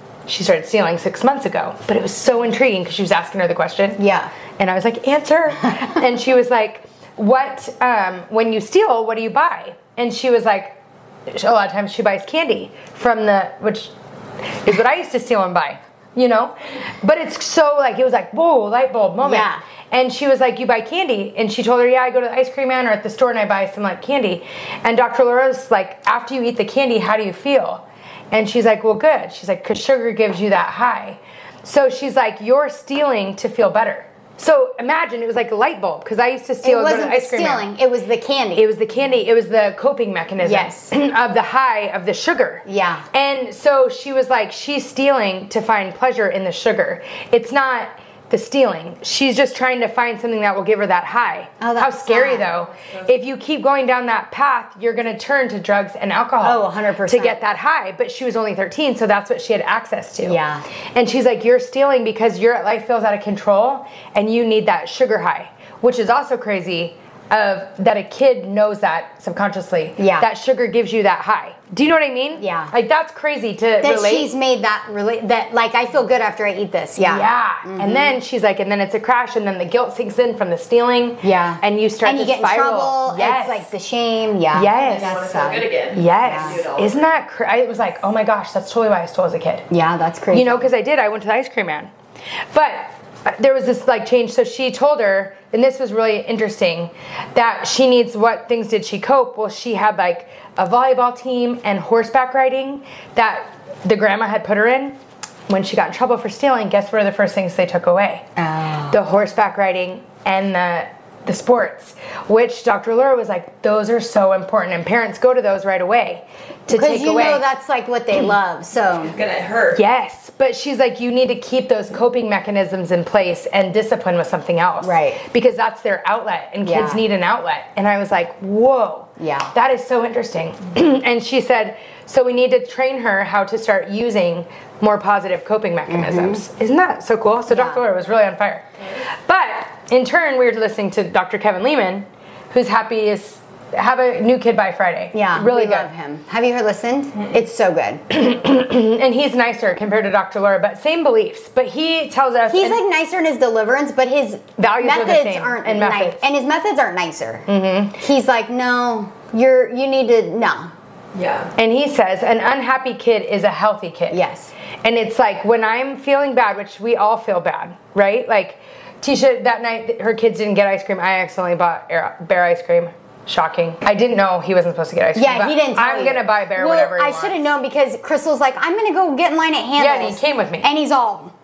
she started stealing six months ago. But it was so intriguing because she was asking her the question. Yeah. And I was like, answer. and she was like, what, um, when you steal, what do you buy? And she was like, a lot of times she buys candy from the, which is what I used to steal and buy, you know? But it's so like, it was like, whoa, light bulb moment. Yeah. And she was like, You buy candy? And she told her, Yeah, I go to the ice cream man or at the store and I buy some like candy. And Dr. LaRose, like, after you eat the candy, how do you feel? And she's like, Well, good. She's like, Because sugar gives you that high. So she's like, You're stealing to feel better. So imagine it was like a light bulb because I used to It steal and go to wasn't the the ice cream man. stealing, it was the candy. It was the candy. It was the coping mechanism Yes. of the high of the sugar. Yeah. And so she was like, she's stealing to find pleasure in the sugar. It's not the stealing. She's just trying to find something that will give her that high. Oh, How that's scary sad. though. If you keep going down that path, you're going to turn to drugs and alcohol. Oh, 100%. To get that high. But she was only 13, so that's what she had access to. Yeah. And she's like, You're stealing because your life feels out of control and you need that sugar high, which is also crazy of that a kid knows that subconsciously. Yeah. That sugar gives you that high. Do you know what I mean? Yeah. Like that's crazy to that relate. she's made that relate that like I feel good after I eat this. Yeah. Mm-hmm. yeah. And then she's like, and then it's a crash, and then the guilt sinks in from the stealing. Yeah. And you start And you to get spiral. in trouble. Yes. It's like the shame. Yeah. Yes. I That's want to feel sad. good again. yes. Do it all Isn't that cra- I was like, oh my gosh, that's totally why I stole as a kid. Yeah, that's crazy. You know, because I did. I went to the ice cream man. But uh, there was this like change. So she told her, and this was really interesting, that she needs what things did she cope? Well, she had like a volleyball team and horseback riding that the grandma had put her in. When she got in trouble for stealing, guess what are the first things they took away? Oh. the horseback riding and the the sports, which Dr. Lura was like, those are so important, and parents go to those right away to Because take you away. know that's like what they love. So It's gonna hurt. Yes, but she's like, you need to keep those coping mechanisms in place and discipline with something else. Right. Because that's their outlet and kids Yeah. need an outlet. And I was like, whoa. Yeah. That is so interesting. and she said, so we need to train her how to start using more positive coping mechanisms. Isn't that so cool? So Dr. Mm-hmm. Yeah. Laura was really on fire. But in turn, we were listening to Dr. Kevin Lehman, who's happy is have a new kid by Friday. yeah, Really we good. love him. Have you heard listened? It's so good. and he's nicer compared to Dr. Laura, but same beliefs. But he tells us He's and- like nicer in his deliverance, but his Values are the methods same, aren't and nice. methods. And his methods aren't nicer. Mm-hmm. He's like, no, you're you need to no. Yeah. and he says an unhappy kid is a healthy kid. Yes. And it's like when I'm feeling bad, which we all feel bad, right? Like Tisha that night her kids didn't get ice cream. I accidentally bought air- bear ice cream. Shocking. I didn't know he wasn't supposed to get ice cream. Yeah, but he didn't. Tell I'm you. gonna buy bear well, whatever. he I wants. should have known because Crystal's like, I'm gonna go get in line at Handles. Yeah, and he came with me. And he's all